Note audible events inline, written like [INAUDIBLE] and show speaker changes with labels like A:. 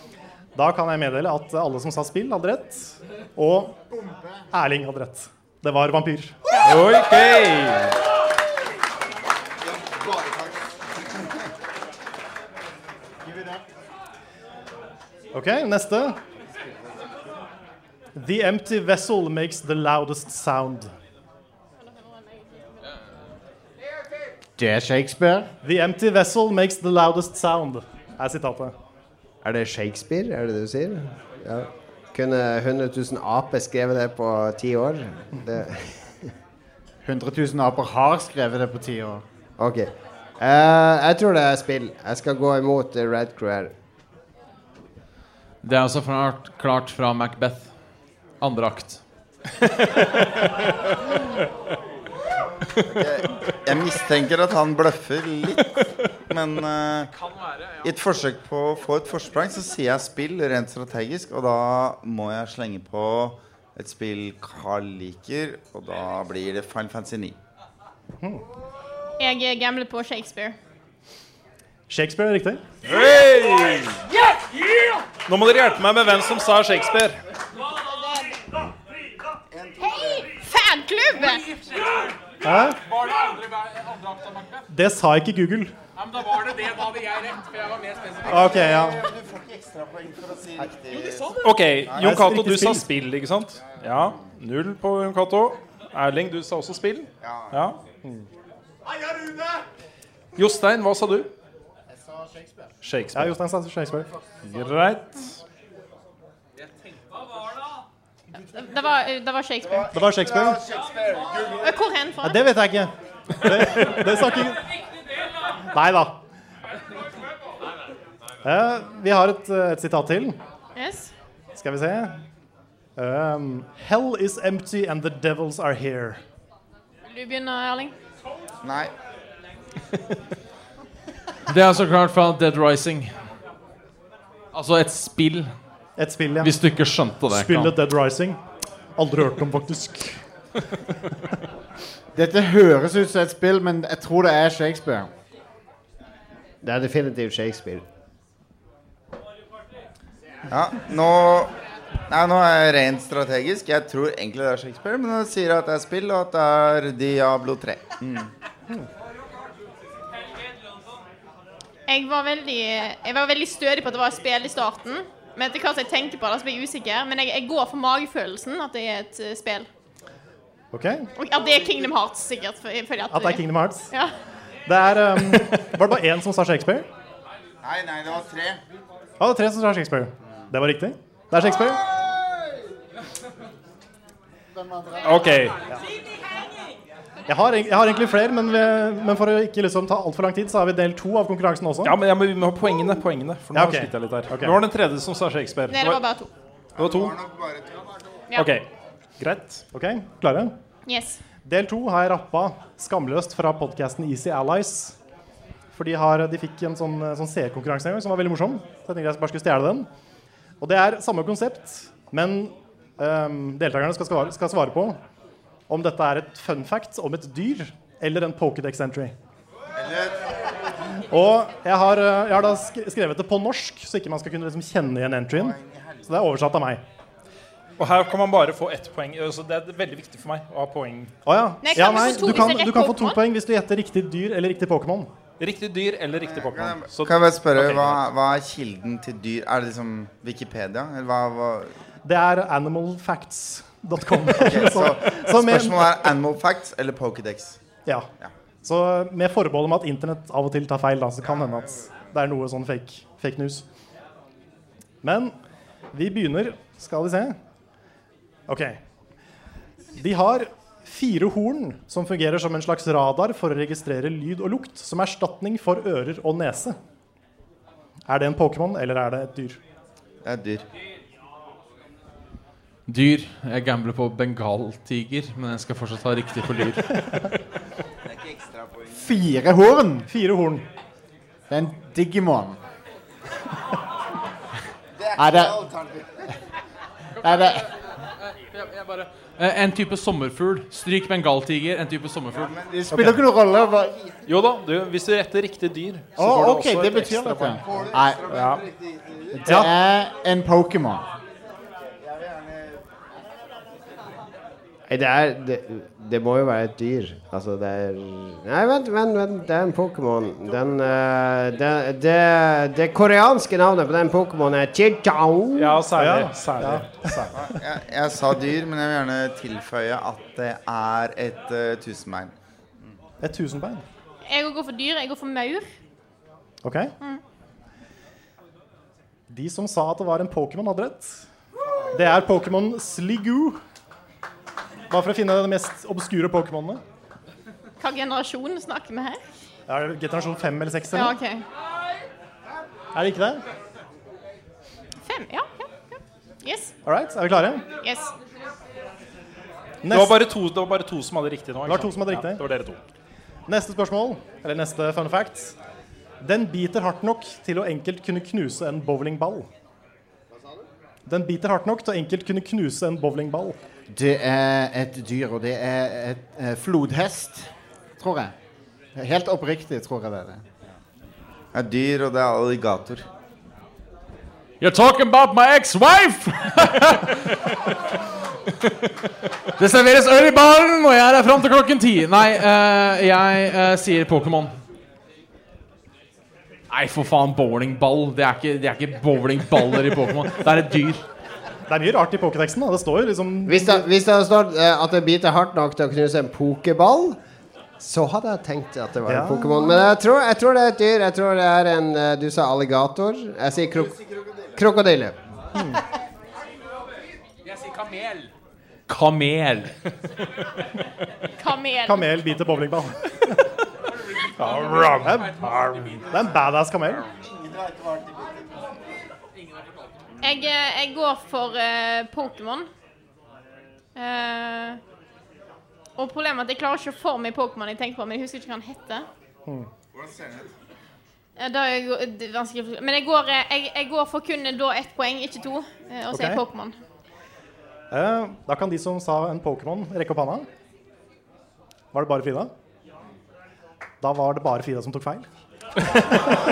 A: Da kan jeg meddele at alle som sa spill, hadde rett. Og Erling hadde rett. Det var vampyr.
B: Ok!
A: Ok, neste. The empty vessel makes the loudest sound.
C: Det er Shakespeare.
A: The empty vessel makes the loudest sound, er sitatet.
D: Er det Shakespeare, er det det du sier? Ja. Kunne 100 000 aper skrevet det på ti år? Det
C: 100 000 aper har skrevet det på ti år.
D: OK. Eh, jeg tror det er spill. Jeg skal gå imot eh, Red Crew her.
E: Det er også klart, klart fra Macbeth. Andre akt.
F: Jeg mistenker at han bløffer litt, men eh, i et forsøk på å få et forsprang, så sier jeg spill rent strategisk, og da må jeg slenge på et spill Carl liker, og da blir det Final Fantasy 9.
G: Jeg gambler på Shakespeare.
A: Shakespeare er riktig.
H: Hey! Nå må dere hjelpe meg med hvem som sa Shakespeare.
G: Hei, fanklubb!
A: Hæ?
I: Var det andre, andre akt av Macbeth?
A: Det sa ikke Google.
I: Ja, men da var det det. Da hadde jeg rett, for jeg var mer spesifikk.
A: Ok, ja.
F: Du får ikke ekstrapoeng for å si riktig. Jo, de
H: Ok, Jon Cato, du sa spill, ikke sant? Ja. Null på Jon Cato. Erling, du sa også spill? Ja. Jostein, hva sa du?
A: Ja,
H: Shakespeare.
A: Jostein sa Shakespeare.
H: Greit.
G: Det var, det var Shakespeare.
A: Det var Shakespeare.
G: Eh, Hvor hen fra?
A: Nei, det vet jeg ikke. Det, det sa ikke Nei da. Eh, vi har et, eh, et sitat til.
G: Yes.
A: Skal vi se. Um, Hell is empty and the devils are here.
G: Vil du begynne, Erling?
F: Nei.
E: Det er så klart fra Dead Rising. Altså et spill.
A: Et spill, ja.
E: Hvis du ikke skjønte det.
A: Spillet
E: Karl.
A: Dead Rising. Aldri hørt om, faktisk.
C: Dette høres ut som et spill, men jeg tror det er Shakespeare.
D: Det er definitivt Shakespeare.
F: Ja, nå Nei, nå er jeg rent strategisk. Jeg tror egentlig det er Shakespeare, men jeg sier at det er spill, og at det er Diablo 3. Mm.
G: Jeg var veldig, jeg var veldig stødig på at det var et spill i starten. Men etter hvert som jeg tenker på det, så blir jeg usikker. Men jeg, jeg går for magefølelsen at det er et eh, spill.
A: Ok, At
G: Og at det er Kingdom Hearts, sikkert. For, for at,
A: det er Kingdom Hearts.
G: Ja.
A: Det er um, Var det bare én som sa Shakespeare?
F: Nei, nei, det var tre.
A: Ja, det er tre som sa Shakespeare. Det var riktig. Det er Shakespeare.
H: Ok.
A: Jeg har, eng- jeg har egentlig flere, men, vi, men for å ikke liksom ta altfor lang tid, så har vi del to av konkurransen også.
H: Ja, men jeg må, vi må ha poengene. poengene For nå
A: Ja, ok.
H: sliter jeg litt her.
A: Ok.
H: Det var den tredje som sa Shakespeare.
G: Nei, det var bare to.
H: Det var to.
G: Ja.
H: Ok. Greit.
A: Ok, klare?
G: Yes.
A: Del to har jeg rappa skamløst fra podkasten Easy Allies. For de, har, de fikk en sånn, sånn seerkonkurranse en gang som var veldig morsom. Så jeg tenkte jeg bare skulle stjele den. Og det er samme konsept, men ehm, deltakerne skal svare, skal svare på om dette er et fun fact om et dyr eller en Pokédex entry. Og jeg har, eh, jeg har da sk- skrevet det på norsk, så ikke man skal kunne liksom kjenne igjen entryen. Så det er oversatt av meg.
H: Og her kan man bare få ett poeng. Eh, Så det er veldig viktig for meg å ha poeng.
A: Å ja.
H: Nei, kan
A: ja
H: vi
A: nei,
H: få to
A: du
H: hvis
A: kan,
H: det er rett
A: du kan få to
H: Pokémon?
A: poeng hvis du gjetter riktig dyr eller riktig Pokémon.
H: Riktig dyr eller riktig Pokémon. Så-
F: Kan jeg bare spørre,
H: Ok,
F: hva,
H: greit.
F: hva er kilden til dyr? Er det liksom Wikipedia? Eller hva, hva?
A: Det er animalfacts.com.
F: [LAUGHS] Ok, så,
A: så med-
F: spørsmålet er Animal Facts eller Pokédex?
A: Ja. Så med forbehold om at internett av og til tar feil, da, så kan hende at det er noe sånn fake, fake news. Men vi begynner Skal vi se. OK. De har Fire horn som fungerer som en slags radar for å registrere lyd og lukt, som erstatning for ører og nese. Er det en Pokémon, eller er det et dyr?
F: Det er et dyr.
E: Dyr. Jeg gambler på bengaltiger, men jeg skal fortsatt ha riktig for dyr.
C: Fire horn?
A: Fire horn.
C: Det er en Digimon. Er det Er det
E: Jeg- jeg bare- Eh, En type sommerfugl. Stryk bengaltiger, en type sommerfugl.
C: det spiller ikke noen rolle. hva-
H: Jo da, du, hvis du retter riktig dyr, så
C: Å,
H: får du
C: ok,
H: også
C: det
H: et
C: betyr
H: ekstra
C: dette.
H: poeng.
C: Nei.
H: Ja.
C: Det er Eh, en Pokémon.
D: Nei, det er det, det må jo være et dyr. Altså, det er Nei, vent, vent, vent. Det er en Pokémon. Den eh, det, det, det koreanske navnet på den Pokémonen er Chichao.
H: Ja, særlig.
D: Ja.
H: særlig. særlig.
F: Jeg, jeg sa dyr, men jeg vil gjerne tilføye at det er et uh, tusenbein.
A: Et tusenbein?
G: Jeg går for dyr. Jeg går for maur.
A: Ok?
G: Mm.
A: De som sa at det var en Pokémon, hadde rett. Det er Pokémon Sligoo. Bare for å finne de mest obskure Pokémonene.
G: Hva generasjon snakker vi her?
A: Er det generasjon fem eller seks?
G: Ja,
A: eller?
G: ok.
A: Er det ikke det?
G: Fem? Ja. ja, ja. Yes.
A: All right, er vi klare?
G: Yes.
H: Det, var bare to, det var bare to som hadde riktig nå.
A: Det var
H: ikke
A: to som hadde
H: sant?
A: riktig.
H: Ja, det var dere to.
A: Neste spørsmål, eller neste fun fact. Den biter hardt nok til å enkelt kunne knuse en bowlingball. Den biter hardt nok til å enkelt kunne knuse en bowlingball.
C: Det er et dyr, og det er et, eh, flodhest, tror jeg. Helt oppriktig tror jeg det er det.
F: Det er dyr, og det er alligator.
E: You're talking about my ex-wife! det serveres øl i baren, og jeg er her fram til klokken ti. Nei, eh, jeg eh, sier Pokémon. Nei, for faen, bowlingball. Det er ikke, det er ikke bowlingballer i Pokémon. Det er et dyr.
A: Det er mye rart i pokéteksten. da. Det står jo liksom
D: Hvis det, hvis det hadde stått eh, at det biter hardt nok til å knuse en pokeball, så hadde jeg tenkt at det var
A: Ja.
D: en Pokémon. Men jeg tror, jeg tror det er et dyr. Jeg tror det er en eh, Du sa alligator. Jeg sier krok krokodille.
I: Jeg sier kamel.
E: Kamel.
I: Kamel.
A: Kamel biter bowlingball. Det er en badass kamel.
G: Jeg, eh, jeg går for eh, Pokémon. Eh, og problemet er at jeg klarer ikke å få meg Pokémon jeg tenker på, men jeg husker ikke hva han heter.
A: Hmm.
F: Hvordan ser den ut?
G: Eh, Da er jeg, go- det er vanskelig å forstå. Men jeg går, eh, jeg, jeg går for kun da ett poeng, ikke to, eh, og så er jeg
A: Ok.
G: Pokémon.
A: Eh, Da kan de som sa en Pokémon, rekke opp handa. Var det bare Frida? Da var det bare Frida som tok feil.